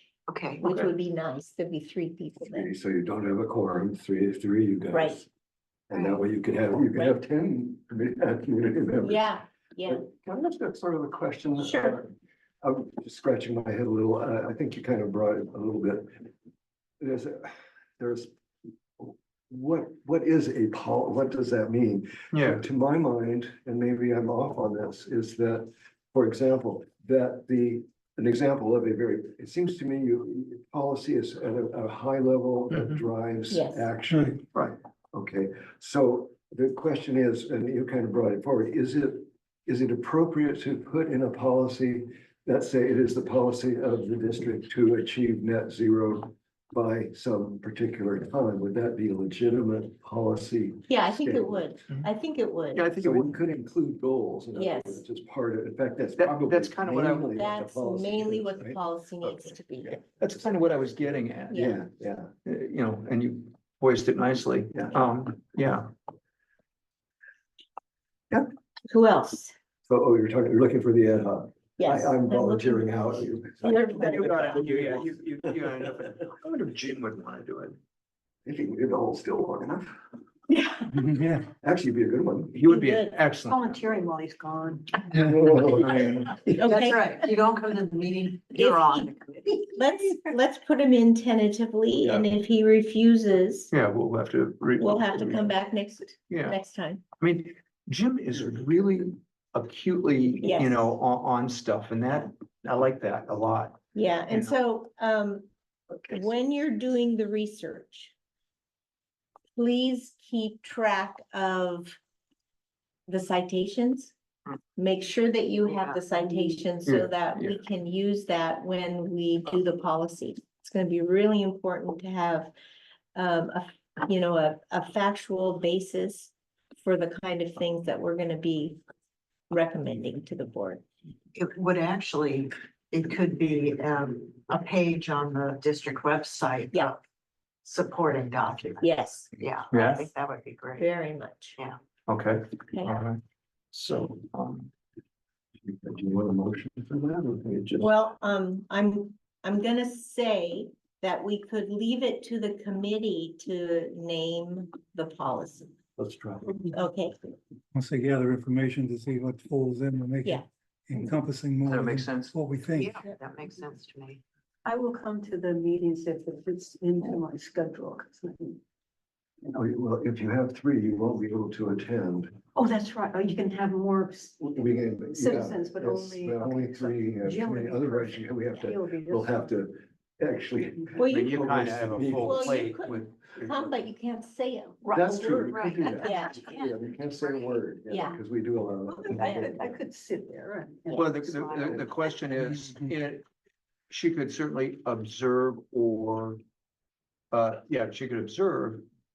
Okay. which Okay. would be nice. There'd be three people then. Three, So you don't have a quorum, three, three you guys. Right. And that way you could have, you could have ten commu- uh, community members. Yeah, yeah. Can I ask a sort of a question? Sure. Uh, I'm just scratching my head a little. I, I think you kind of brought it a little bit. There's, a- there's, what, what is a pol, what does that mean? Yeah. To my mind, and maybe I'm off on this, is that, for example, that the, an example of a very, it seems to me you, you- policy is at a, a high level that Mhm. drives Yes. action. Right. Okay, so the question is, and you kind of brought it forward, is it, is it appropriate to put in a policy? Let's say it is the policy of the district to achieve net zero by some particular time. Would that be a legitimate policy? Yeah, I think it Statement. would. I think it would. Yeah, I think it So would, it could include goals. and Yes. It's just part of, in fact, that's That- probably. that's kinda what I- mainly the That's policy mainly is, what the right? policy needs to be. that's kind of what I was getting at, uh, Yeah. Yeah, yeah. you know, and you voiced it nicely. Yeah. Um, yeah, Who else? So, oh, you're talking, you're looking for the ad hoc. Yes. I, I'm looking- volunteering out. You're- You got it. You- yeah, you- you- you got enough. I wonder if Jim would want to do it. If you leave the hole still long enough, Yeah. actually it'd be a good one. He would be He an did. excellent. Volunteering while he's gone. Okay. That's right. You don't come to the meeting, you're on the committee. Let's, let's put him in tentatively and if he refuses, Yeah, we'll have to. re- we'll have to come back next, Yeah. next time. I mean, Jim is really acutely, you Yes. know, on, on stuff and that, I like that a lot. Yeah, and Yeah. so, um, Okay. when you're doing the research, please keep track of the citations. Make sure that you have the citations Hmm. Yeah, Hmm. so that we yeah. can use that when we do the policy. It's gonna be really important to have um, a, you know, a, a factual basis for the kind of things that we're gonna be recommending to the board. It would actually, it could be um a page on the district website. Yeah. Supporting document. Yes, Yeah, I Yeah, think that would be great. very much. okay, Okay. all right. So, um, Do you want a motion for that? or can you just- Well, um, I'm, I'm gonna say that we could leave it to the committee to name the policy. Let's try. Okay, Once they gather information to see what falls in, we'll make it Yeah. encompassing more. that makes than sense. What we think. Yeah, that makes sense to me. I will come to the meetings if it fits into my schedule. 'cause I'm- Oh, you- Well, if you have three, you won't be able to attend. Oh, that's right. Oh, you can have more. s- We can. yeah, Citizens, but it's- only- but Only okay, so three, uh, Jim would three. be otherwise perfect. you- we have to, He'll be this we'll have one. to actually. well, I you mean, you kind of have a full Well, you plate could with. can come, but you can't say it. Right, That's true, we Right. could do that. Yeah. Yeah, we can't say a Right. word. Yeah. Because we do allow. Well, I could, I could sit there and. and Well, uh, the, smile. the, the question is, it, she could certainly observe or, uh, yeah, she could observe.